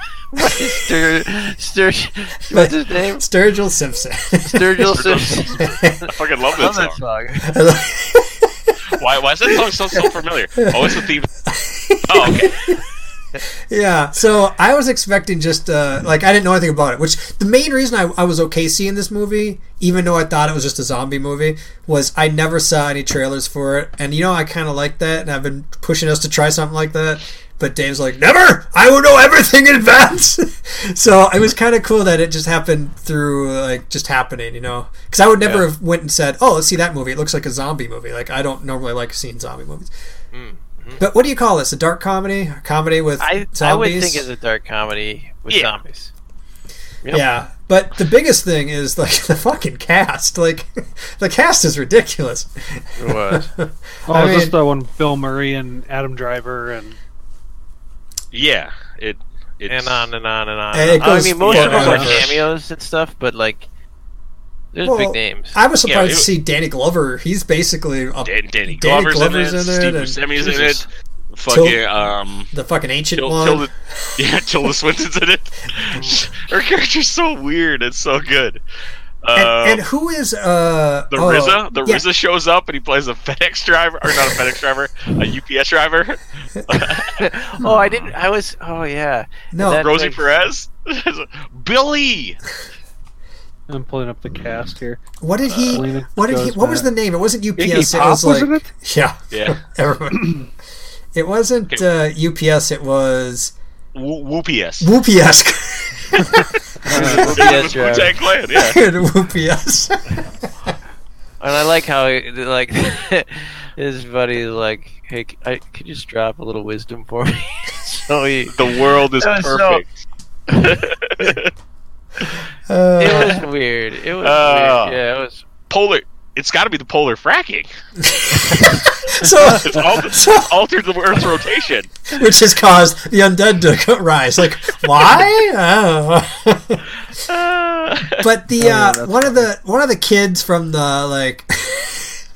Stur- Stur- what's his name Sturgill Simpson. Sturgill Simpson. I fucking love this song. song. Why, why is that song so, so familiar? Oh, it's the theme. Oh, okay. Yeah, so I was expecting just uh, like I didn't know anything about it, which the main reason I, I was okay seeing this movie, even though I thought it was just a zombie movie, was I never saw any trailers for it, and you know I kind of like that, and I've been pushing us to try something like that. But Dave's like, never! I will know everything in advance. so it was kind of cool that it just happened through like just happening, you know? Because I would never have went and said, oh, let's see that movie. It looks like a zombie movie. Like I don't normally like seeing zombie movies. Mm-hmm. But what do you call this? A dark comedy? A comedy with I zombies? I would think it's a dark comedy with Yeah. zombies. Yeah, but the biggest thing is like the fucking cast. Like the cast is ridiculous. It was. Oh, I is this mean- the one Bill Murray and Adam Driver and Yeah, it. It's, and on and on and on. And it I goes mean, most of them are forever. cameos and stuff, but like, there's Well, big names. I was surprised it- to see Danny Glover. He's basically a, Dan- Danny Danny, Glover's, Glover's in in it. it, Steve and- Buscemi's in Jesus. it. Fucking um, the fucking ancient Til- one. Tilda, yeah, Tilda Swinton's in it. Her character's so weird. It's so good. and, Uh, and who is uh the oh, RZA, the yeah, RZA shows up and he plays a FedEx driver, or not a FedEx driver, a UPS driver. oh, I didn't. I was. Oh yeah. No, That- Rosie makes- Perez, Billy. I'm pulling up the cast here. what did he? Selena What did he? goes What was the back. name? It wasn't UPS. Iggy it Pop was was like in it? yeah, Yeah, everyone. It wasn't uh, UPS. It was Woo- Whoopies. Whoops. Yeah, Yes, Wu Tang Clan. Yeah, Whoops. And I like how he, like his buddy's like, hey, c- I, could you just drop a little wisdom for me? so he, the world is That was so- perfect. it was weird. It was Oh. weird. Yeah, it was. polar. It's got to be the polar fracking. so It's al- it's altered the Earth's rotation. which has caused the undead to co- rise. Like, why? I don't know. Uh, but the Oh, yeah, uh, that's one of the one of the kids from the like,